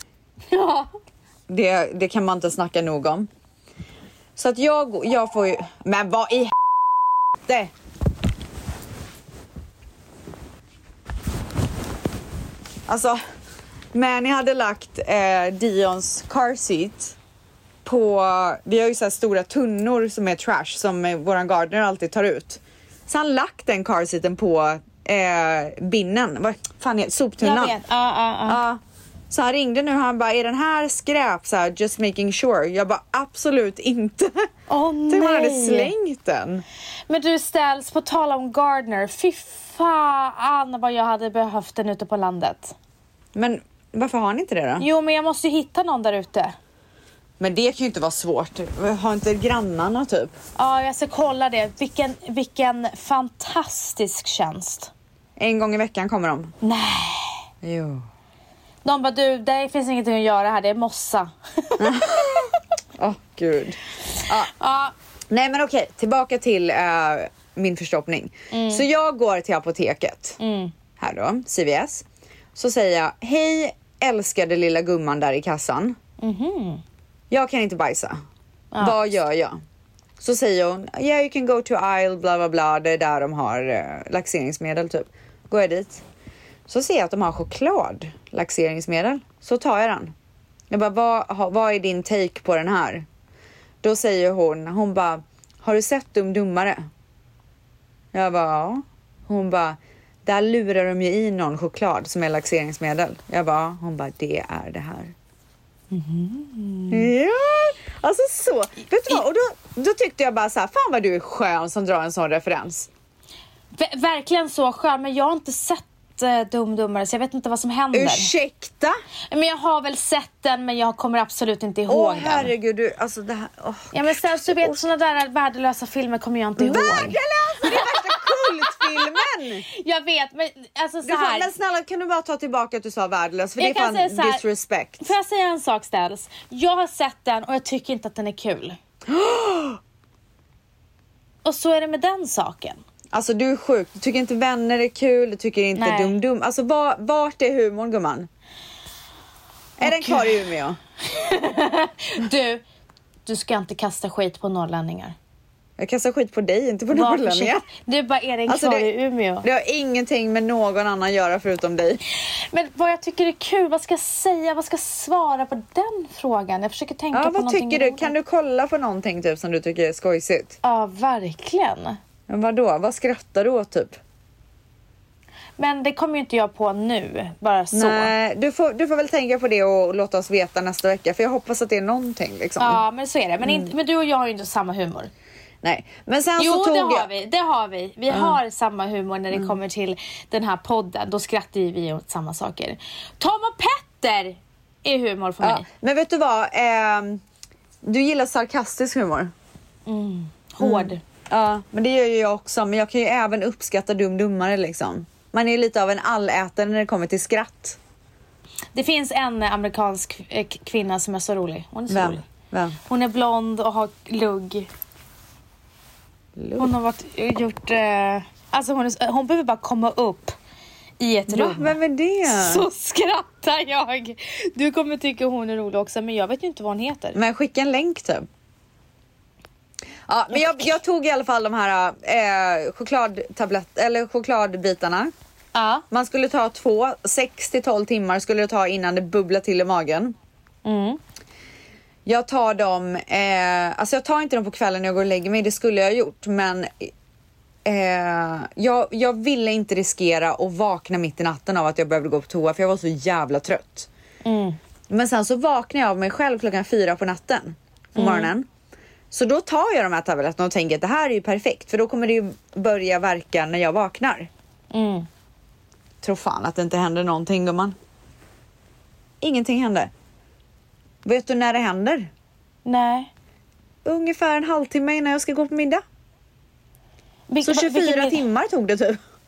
Ja. Det, det kan man inte snacka nog om. Så att jag, går- jag får ju... Men vad i helvete! Alltså, Mani hade lagt eh, Dions car seat på... Vi har ju så här stora tunnor som är trash som eh, våran gardener alltid tar ut. Så han lagt den car seaten på eh, binnen. Vad fan heter Soptunnan. Jag vet. Ja, ja, ja. Ja. Så han ringde nu han bara, är den här skräp? Så här, just making sure. Jag bara, absolut inte. Åh, Tänk om han hade nej. slängt den. Men du ställs på tal om Gardner. Fy fan vad jag hade behövt den ute på landet. Men varför har han inte det då? Jo, men jag måste ju hitta någon där ute. Men det kan ju inte vara svårt. Har inte grannarna typ? Ja, jag ska kolla det. Vilken, vilken fantastisk tjänst. En gång i veckan kommer de. Nej. Jo. De bara, du, det finns ingenting att göra här. Det är mossa. Åh gud. ja, Nej men okej, tillbaka till eh, min förstoppning. Så jag går till apoteket. Här då, CVS. Så säger jag, hej älskade lilla gumman där i kassan. Jag kan inte bajsa. Vad gör jag? Så säger hon, yeah you can go to aisle bla bla bla, det är där de har eh, laxeringsmedel typ. Går jag dit. Så ser jag att de har choklad laxeringsmedel. Så tar jag den. Jag bara, vad, ha- vad är din take på den här? Då säger hon, hon bara, har du sett Dum Dummare? Jag bara, ja. Hon bara, där lurar de ju i någon choklad som är laxeringsmedel. Jag bara, ja. hon bara, det är det här. Mhm. Ja, alltså så. Vet du vad? Och då, då tyckte jag bara så här, fan vad du är skön som drar en sån referens. Ver- verkligen så skön, men jag har inte sett eh, Dum Dummare så jag vet inte vad som händer. Ursäkta? Men jag har väl sett den men jag kommer absolut inte ihåg Åh den. herregud, du, alltså det här. åh. Ja men sen så vet sådana där värdelösa filmer kommer jag inte ihåg. Värdelös! Det är värsta kultfilmen! Jag vet men alltså så Du får, här. men snälla kan du bara ta tillbaka att du sa värdelös? För Jag det är kan säga fan så här- disrespect. Får jag säga en sak Ställs? Jag har sett den och jag tycker inte att den är kul. och så är det med den saken. Alltså du är sjuk, du tycker inte vänner är kul, du tycker inte Nej. dum dum. Alltså var, vart är humorn gumman? Är den kvar i Umeå? Du, du ska inte kasta skit på norrlänningar. Jag kastar skit på dig, inte på Var norrlänningar. försiktig. Du bara, är den Alltså, kvar det- i Umeå? Det har ingenting med någon annan att göra förutom dig. Men vad jag tycker är kul, vad ska jag säga, vad ska jag svara på den frågan? Jag försöker tänka Ja, på vad någonting tycker du? roligt. Kan du kolla på någonting typ som du tycker är skojsigt? Ja, verkligen. Men vadå? Vad skrattar du åt typ? Men det kommer ju inte jag på nu, bara så. Nej, du får, du får väl tänka på det och låta oss veta nästa vecka för jag hoppas att det är någonting liksom. Ja, men så är det. Men, inte, men du och jag har ju inte samma humor. Nej, men sen jo, så tog det har jag... vi. Det har vi. Vi har samma humor när det Mm. kommer till den här podden. Då skrattar ju vi åt samma saker. Tom och Petter är humor för Ja, mig. men vet du vad? Ehm, du gillar sarkastisk humor. Hård. Mm. Ja, men det gör ju jag också. Men jag kan ju även uppskatta dum dummare liksom. Man är lite av en allätare när det kommer till skratt. Det finns en eh, amerikansk eh, k- kvinna som är så rolig. Hon är så Vem? rolig. Vem? Hon är blond och har lugg. Hon har varit, gjort... Eh, alltså hon, är- hon behöver bara komma upp i ett Va? rum. Vem är det? Så skrattar jag! Du kommer tycka hon är rolig också, men jag vet ju inte vad hon heter. Men skicka en länk typ. Ja, men jag, jag tog i alla fall de här eh, chokladtablett, eller chokladbitarna. Ja. Man skulle ta två, 6 till 12 timmar skulle det ta innan det bubblar till i magen. Mm. Jag tar dem, eh, alltså jag tar inte dem på kvällen när jag går och lägger mig, det skulle jag ha gjort men eh, jag, jag ville inte riskera att vakna mitt i natten av att jag behövde gå på toa för jag var så jävla trött. Men sen så vaknar jag av mig själv klockan fyra på natten på morgonen. Så då tar jag de här tabletterna och tänker att det här är ju perfekt för då kommer det ju börja verka när jag vaknar. Mm. Tror fan att det inte händer någonting gumman. Ingenting händer. Vet du när det händer? Nej. Ungefär en halvtimme innan jag ska gå på middag. Så Vilken- 24 vilken- timmar tog det typ.